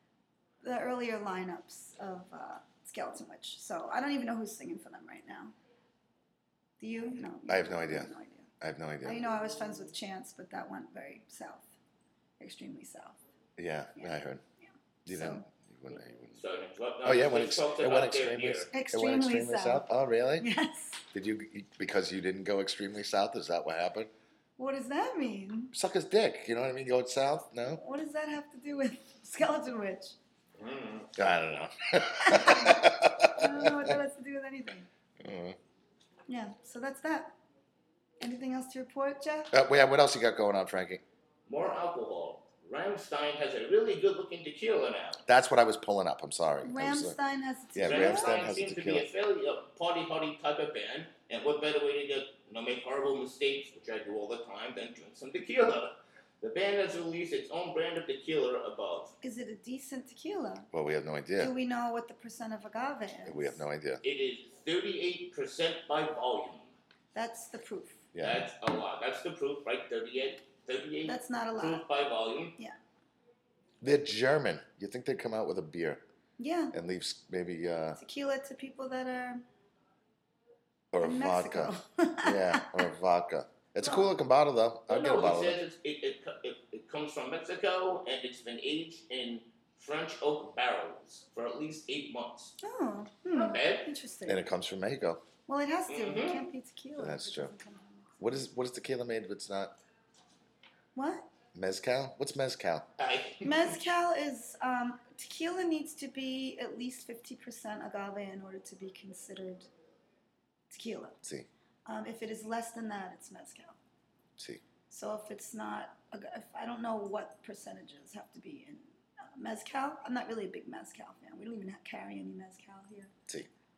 the earlier lineups of uh, Skeleton Witch. So I don't even know who's singing for them right now. Do you? No. you I have no don't. idea. have no idea. I have no Oh, you idea. know, I was friends with Chance, but that went very south, extremely south. Yeah, Yeah. I heard. Yeah. You So- didn't. You wouldn't, you wouldn't. So, what- Oh yeah, we when ex- uh, talked it about went their extremely, beer. s- it Extremely went extremely south. south. Oh really? Yes. Did you because you didn't go extremely south? Is that what happened? What does that mean? Suck his dick. You know what I mean? Go south? No, What does that have to do with Skeleton Witch? Mm. I don't know. I don't know what that has to do with anything. Mm. Yeah. So that's that. Anything else to report, Jeff? Uh, yeah, what else you got going on, Frankie? More alcohol. Ramstein has a really good looking tequila now. That's what I was pulling up. I'm sorry. I was, uh, Ramstein has a Yeah, tequila? Rammstein has a seems to be tequila. a fairly a party hardy type of band, and what better way to get, you know, make horrible mistakes, which I do all the time, than drink some tequila. The band has released its own brand of tequila above. Is it a decent tequila? well, we have no idea. Do we know what the percent of agave is? We have no idea. It is 38% by volume. That's the proof. Yeah. That's a lot. That's the proof, right? 38, 38 That's not a proof lot. by volume. They're German. You think they'd come out with a beer Yeah. and leave s- maybe uh, Tequila to people that are or a in vodka? Mexico. yeah, or a vodka. It's a No. cool looking bottle though. I'd Well, get a no, bottle. it Of it. says it's, it, it, co- it, it comes from Mexico and it's been aged in French oak barrels for at least eight months. oh, hmm. Not bad. Interesting. And it comes from Mexico. well, it has to. It Mhm. can't be tequila. if That's it true. doesn't come from Mexico. What is what is tequila made if it's not What? mezcal? What's mezcal? I, Mezcal is um, tequila needs to be at least fifty percent agave in order to be considered tequila. Let's see, Um, if it is less than that, it's mezcal. Let's see. So if it's not, if I don't know what percentages have to be in uh, mezcal. I'm not really a big mezcal fan. We don't even ha- carry any mezcal here. See.